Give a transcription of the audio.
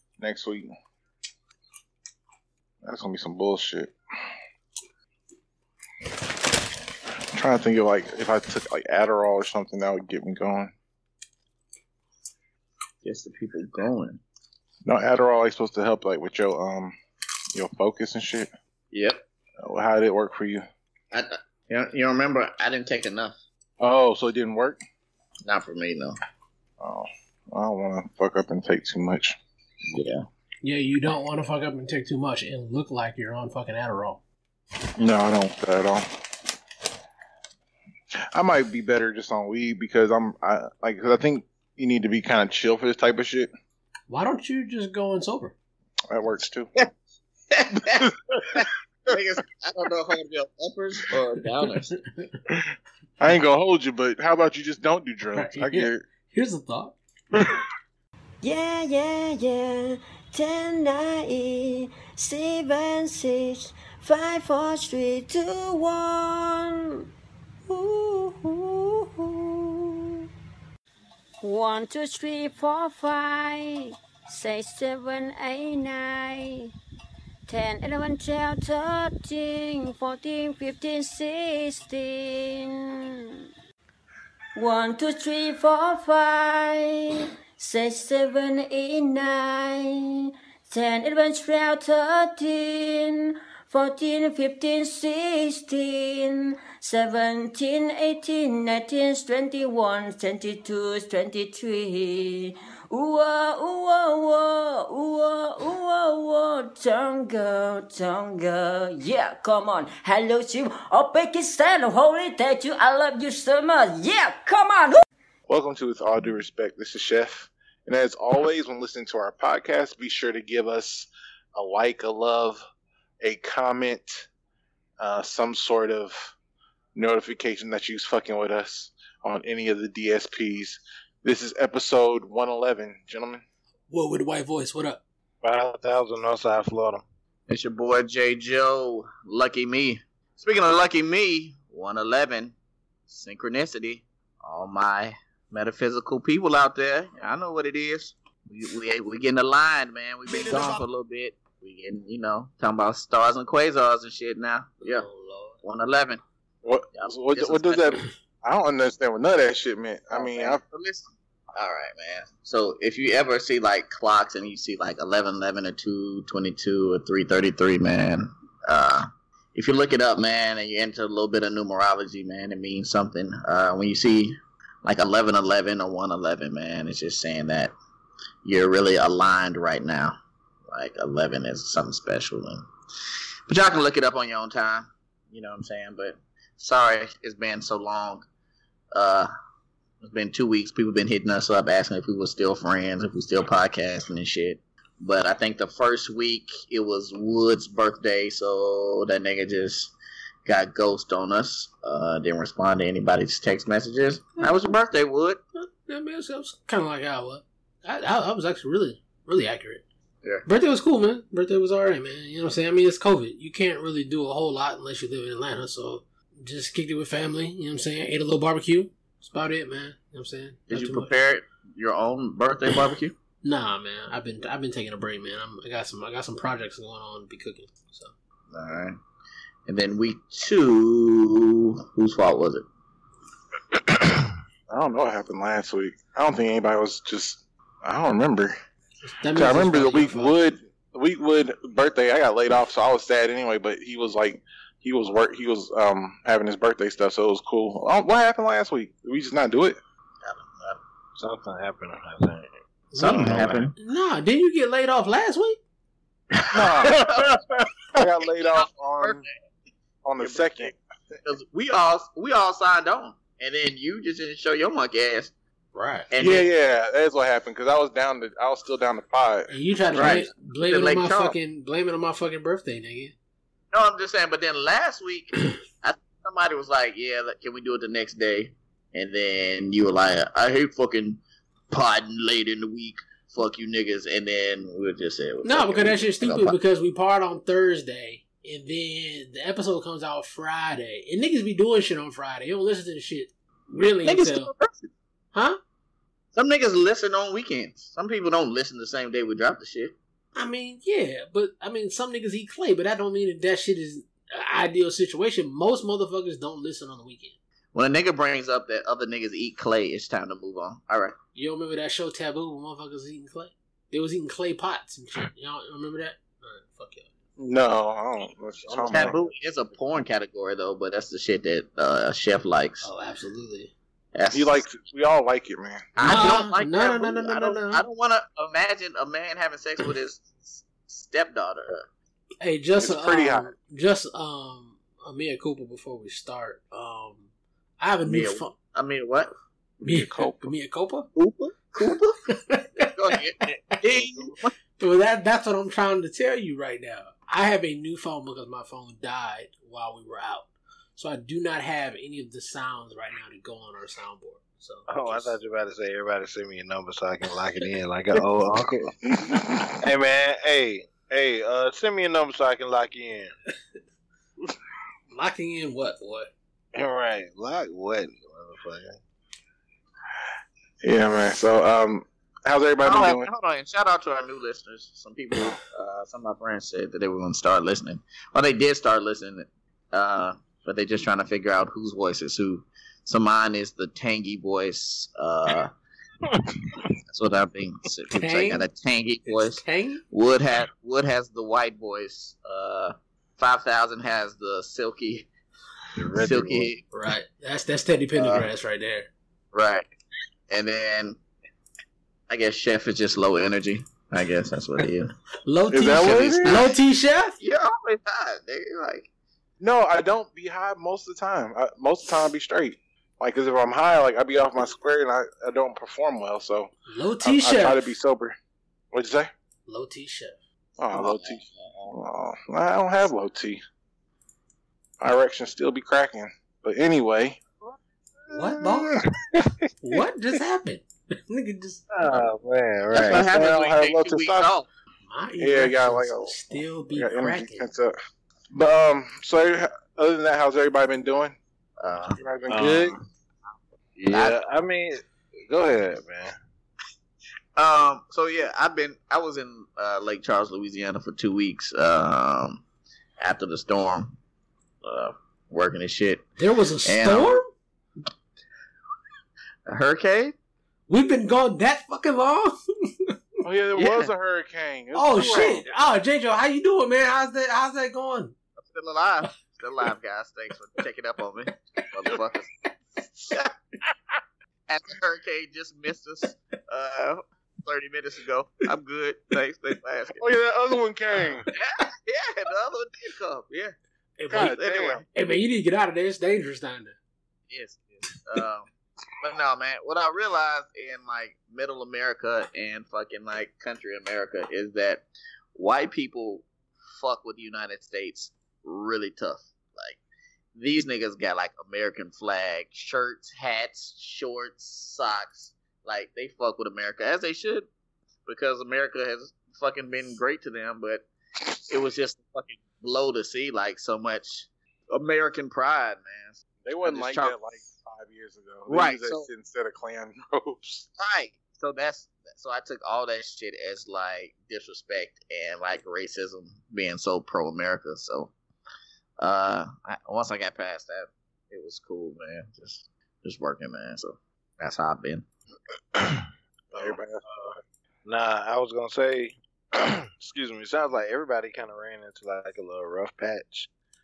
next week. That's gonna be some bullshit. I'm trying to think of like if I took like Adderall or something that would get me going. Gets the people going. No, Adderall is supposed to help like with your um your focus and shit. Yep. How did it work for you? I, you, don't, you don't remember? I didn't take enough. Oh, so it didn't work? Not for me, no. Oh, I don't want to fuck up and take too much. Yeah. Yeah, you don't want to fuck up and take too much and look like you're on fucking Adderall. No, I don't want that at all. I might be better just on weed because I'm I like cause I think you need to be kind of chill for this type of shit. Why don't you just go in sober? That works too. Niggas, I don't know if I'm gonna be on uppers or downers. I ain't gonna hold you, but how about you just don't do drugs? I get it. Here's a thought. Yeah, yeah, yeah. Ten, nine, seven, six, five, four, three, two, one. Ooh, ooh, ooh. One, two, three, four, five, six, seven, eight, nine. 10, 11, 12, 13, 14, 15, 16. 1, 2, 3, 4, 5, 6, 7, 8, 9, 10, 11, 12, 13, 14, 15, 16, 17, 18, 19, 21, 22, 23. Ooh-ah, ooh-ah, ooh-ah, ooh-ah, Tango, tango, yeah, come on. Hello, you, oh, Uzbekistan, holy, thank you, I love you so much. Yeah, come on. Welcome to With All Due Respect. This is Chef. And as always, when listening to our podcast, be sure to give us a like, a love, a comment, uh, some sort of notification that you's fucking with us on any of the DSPs. This is episode 111, gentlemen. Whoa, with the white voice, what up? 5000 Northside Florida. It's your boy J. Joe. Lucky me. Speaking of lucky me, 111. Synchronicity. All my metaphysical people out there. I know what it is. We we, we getting aligned, man. We've been gone for a little bit. We getting, you know, talking about stars and quasars and shit now. Yeah. 111. What, what, what does that? I don't understand what none of that shit meant. I mean, man. I, listen. All right, man. So if you ever see like clocks and you see like 11, 11 or 2, 22 or 333, man, uh, if you look it up, man, and you enter a little bit of numerology, man, it means something. Uh, when you see like 11, 11 or 111, man, it's just saying that you're really aligned right now. Like 11 is something special. And, but y'all can look it up on your own time. You know what I'm saying? But sorry it's been so long. Uh, it's been two weeks. People been hitting us up asking if we were still friends, if we still podcasting and shit. But I think the first week it was Wood's birthday, so that nigga just got ghost on us. Uh, didn't respond to anybody's text messages. How was your birthday, Wood? I mean, it was kind of like how what? I, I, I was actually really, really accurate. Yeah. Birthday was cool, man. Birthday was alright, man. You know what I'm saying? I mean, it's COVID. You can't really do a whole lot unless you live in Atlanta. So just kicked it with family. You know what I'm saying? Ate a little barbecue. That's about it, man. You know what I'm saying? Did Not you too much. prepare your own birthday barbecue? Nah, man. I've been I've been taking a break, man. I'm, I got some I got some projects going on to be cooking. So All right. And then week two, whose fault was it? I don't know what happened last week. I don't think anybody was just. I don't remember. that 'Cause I remember the week fault. Wood, the week Wood birthday. I got laid off, so I was sad anyway. But he was like, he was work. He was um having his birthday stuff, so it was cool. What happened last week? Did we just not do it? Something happened. I think. Something Yeah. happened. Nah, didn't you get laid off last week? No, I got laid off on on the second. 'Cause we all we all signed on, and then you just didn't show your monkey ass. Right. And yeah, then- yeah, that's what happened because I was down to. I was still down to pod. And you tried to Right. blame, blame it on my Charles. fucking blame it on my fucking birthday, nigga. No, I'm just saying. But then last week, I, somebody was like, "Yeah, can we do it the next day?" And then you were like, "I hate fucking podding late in the week. Fuck you niggas." And then we would just say, No, because that shit's We stupid. gonna pod- Because we part on Thursday, and then the episode comes out Friday, and niggas be doing shit on Friday. You don't listen to the shit Really? Niggas until- huh? Some niggas listen on weekends. Some people don't listen the same day we drop the shit. I mean, yeah, but I mean, some niggas eat clay, but that don't mean that that shit is an ideal situation. Most motherfuckers don't listen on the weekend. When a nigga brings up that other niggas eat clay, it's time to move on. All right. You don't remember that show Taboo when motherfuckers was eating clay? They was eating clay pots and shit. Y'all remember that? Alright, fuck y'all. No, I don't. What's you talking about? Taboo is a porn category though, but that's the shit that uh, a chef likes. Oh, absolutely. That's, You like? We all like it, man. I don't like no, that. no, no, movie. no, no, no. I don't want to imagine a man having sex with his stepdaughter. Hey, just It's pretty um, hot. just um, a Mia Cooper before we start. Um, I have a new Mia- phone. I mean, what? Mia Cooper. Mia Cooper. Cooper? Cooper? Go ahead. Well, that that's what I'm trying to tell you right now. I have a new phone because my phone died while we were out, so I do not have any of the sounds right now to go on our soundboard. So Oh, I thought you were about to say everybody send me a number so I can lock it in like an old uncle. hey man, hey, hey, uh, send me a number so I can lock you in. locking in what what? All right, lock what, motherfucker? Yeah, man. So, um, how's everybody Hold been on, doing? hold on. And shout out to our new listeners. Some people, uh, some of my friends said that they were going to start listening. Well, they did start listening, uh, but they're just trying to figure out whose voice is who. So mine is the tangy voice. Uh, that's what I've been. People say I got a tangy voice. Tang? Wood has Wood has the white voice. Uh, Five thousand has the silky, The red silky, Right. That's that's Teddy Pendergrass right there. right? And then I guess Chef is just low energy. I guess that's what he is. Low Is T what it chef. Low T chef. You're always hot, nigga. Like No, I don't be high most of the time. I, most of the time, I be straight. Like, cause if I'm high, like I be off my square and I, I don't perform well. So Low T chef. I try to be sober. What'd you say? Low oh, T chef. Oh, low T. Oh, I don't have low T. My erection still be cracking. But anyway, What, boss? what just happened? Nigga just Oh man, that's right. what happens I when don't have you low take two weeks off. my Yeah, got, like, erections a- still be got cracking. pent up. But um, so other than that, how's everybody been doing? Uh, Everybody been Um, good? Yeah, I mean, go ahead, man. Um. So yeah, I've been. I was in uh, Lake Charles, Louisiana, for two weeks. Um, after the storm, uh, working and shit. There was a And, um, storm. A hurricane. We've been gone that fucking long. Oh yeah, there yeah. was a hurricane. Was oh too shit! Oh JoJo, how you doing, man? How's that? How's that going? I'm still alive. Still alive, guys. Thanks for checking up on me, motherfuckers. After hurricane just missed us uh, 30 minutes ago. I'm good. Thanks. Thanks for asking. Oh yeah, that other one came. Yeah, the other one did come. Yeah. Hey, God man, anyway. hey man, you need to get out of there. It's dangerous down there. Yes. yes. um, but no, man. What I realized in like middle America and fucking like country America is that white people fuck with the United States really tough. Like these niggas got like American flag shirts, hats, shorts, socks. Like they fuck with America as they should because America has fucking been great to them. But it was just a fucking blow to see like so much American pride, man. They wasn't like try- that like five years ago. They Right, so- instead of clan robes. Right. So that's so I took all that shit as like disrespect and like racism being so pro America. So uh I, once I got past that, it was cool, man. Just just working, man. So that's how I've been. Everybody else. Nah, I was gonna say, excuse me. Sounds like everybody kind of ran into like a little rough patch